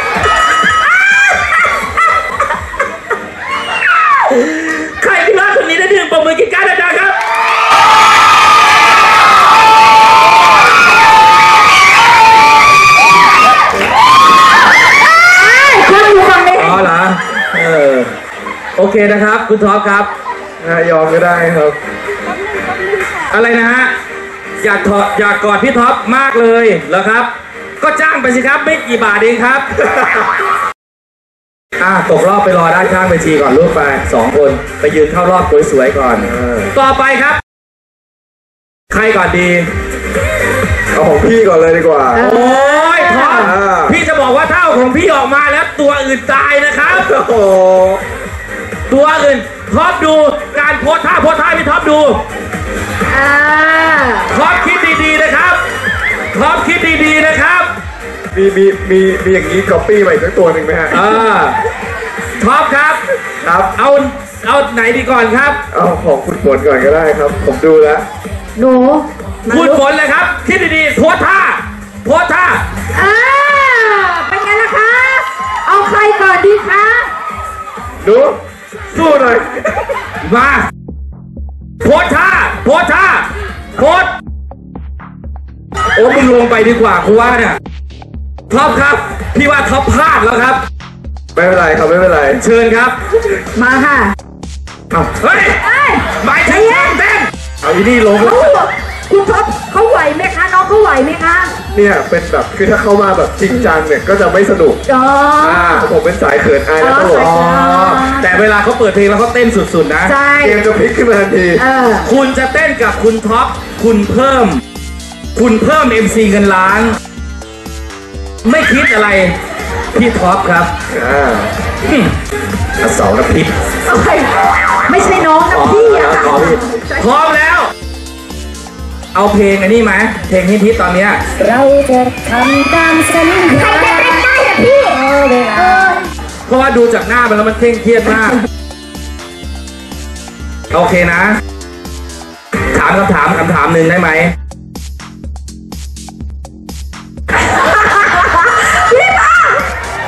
เคนะครับ คุณท็อปครับนะยอมก็ได้ครับ อะไรนะฮะอยากถอดอยากกอดพี่ท็อปมากเลยเหรอครับ ก็จ้างไปสิครับไม่กี่บาทเองครับ อ่าตกรอบไปรอด้านข้างเวทีก่อนลูกไปสองคนไปยืนเข้ารอบสวยๆก่อนเออต่อไปครับ ใครก่อนดี เอาของพี่ก่อนเลยดีกว่า โอ้ยท็อปอ่าพี่จะบอกว่าถ้าเอาของพี่ออกมาแล้วตัวอื่นตายนะครับ โอ้โห ตัวอื่นท็อปดูการโพสท่าโพสท่าพี่ท็อปดูอ่าท็อปคิดดีๆนะครับท็อปคิดดีๆนะครับมีมีมีมีอย่างนี้ก๊อปปี้ใหม่สักตัวหนึ่งไหมฮะอ่าท็อปครับ ครับ เอาเอาไหนดีก่อนครับ เอาของคุณฝนก่อนก็ได้ครับ ผมดูแล้ว หนูมาคุณลุกฝนเลยครับคิดดีๆโพสท่าโพสท่าอ่าเป็นไงล่ะคะ เอาใครก่อนดีคะ ดู สู้หน่อยมาโพสท่าโพสท่าโพสโอ้มึงลงไปดีกว่ากูว่าเนี่ยท็อปครับ พี่ว่าท็อปพลาดแล้วครับ ไม่เป็นไรครับไม่เป็นไร เชิญครับ มาค่ะเอาเฮ้ย เอ้ยหมายถึงเต้นเอาอีนี่ลงเขา คุณท็อปเขาไหวไหมคะน้องเขาไหวไหมคะเนี่ยเป็นแบบคือถ้าเข้ามาแบบจริงจังเนี่ยก็จะไม่สนุกอ๋อ อ่าผมเป็นสายเขินอายและตลกอ๋อ แต่เวลาเขาเปิดเพลงแล้วเขาเต้นสุดๆนะ ใช่เกมจะพลิกขึ้นมาทันทีเออ คุณจะเต้นกับคุณท็อป คุณเพิ่ม คุณเพิ่ม MC เงินล้าน ไม่คิดอะไร พี่ท็อปครับอ่าอืมอสองนะพิษเอาใครไม่ใช่น้องนะพี่อะขอพี่พร้อมแล้ว เอาเพลงอันนี้ไหมเพลงฮิตๆตอนเนี้ยเราจะทำตามสัญญาใครจะเป็นได้อะพี่เวลาเพราะว่าดูจากหน้ามันแล้วมันเคร่งเครียดมาก โอเคนะ ถามคำถามคำถามหนึ่งได้ไหม